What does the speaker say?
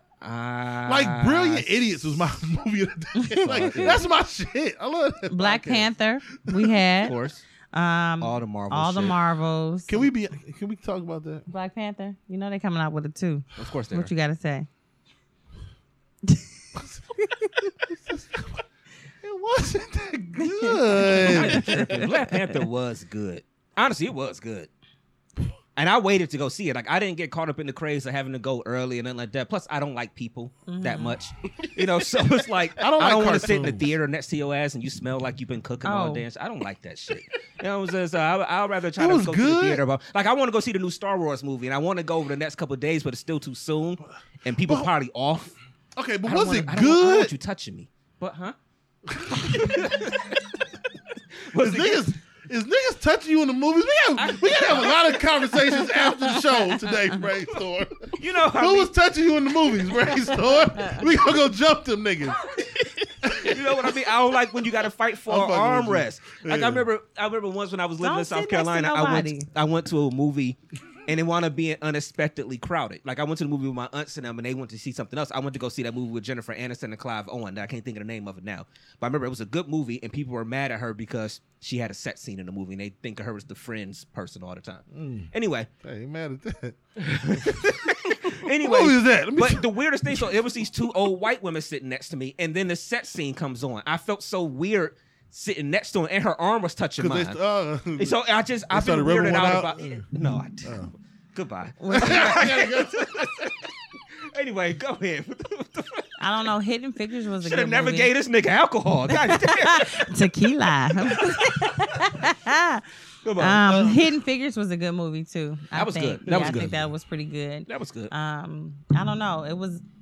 Ah, Like Brilliant Idiots was my movie of the day. Like that's my shit. I love that. Black podcast. Panther. We Of had course, um, all the Marvel. all the shit. Marvels. Can we be? Can we talk about that? Black Panther. You know they coming out with it too. Of course, they What are. you got to say? It wasn't that good. Black Panther was good. Honestly, it was good. And I waited to go see it. Like I didn't get caught up in the craze of having to go early and nothing like that. Plus, I don't like people that much, you know. So it's like I don't, like want to sit in the cartoons. theater next to your ass and you smell like you've been cooking all Oh. day. and shit. I don't like that shit. You know, what I'm saying? So I, I'd rather try It to was go to the good. theater. But like, I want to go see the new Star Wars movie, and I want to go over the next couple of days, but it's still too soon, and people probably off. okay, but I don't was wanna- it I don't want- I don't want good? you touching me, but huh? was Is niggas is niggas touching you in the movies? We got we gotta have a lot of conversations after the show today, Brainstorm. You know, I Who mean, was touching you in the movies, Brainstorm? We gonna go jump them niggas. you know what I mean. I don't like when you got to fight for I'm an fucking arm with you. rest. Like Yeah. I remember, I remember once when I was living Don't in South sit next to Carolina, I nobody. went, I went to a movie. And it wound up being unexpectedly crowded. Like I went to the movie with my aunts and them, and they went to see something else. I went to go see that movie with Jennifer Aniston and Clive Owen. That I can't think of the name of it now, but I remember it was a good movie, and people were mad at her because she had a sex scene in the movie, and they think of her as the Friends person all the time. Mm. Anyway, I ain't mad at that. anyway, What movie is that? Let me But the weirdest thing, so it was these two old white women sitting next to me, and then the set scene comes on. I felt so weird sitting next to her, and her arm was touching mine. Because they, uh, And so I just, I've been started rubbing weirded one out, out? about. Mm. No, I didn't. Goodbye. anyway, go ahead. I don't know. Hidden Figures was a Should good have never movie. gave this nigga alcohol. God damn. Tequila. Come on. um, Hidden Figures was a good movie too. I That was think. good. That yeah, was I good. think that was pretty good. that was good. Um, I don't know. It was,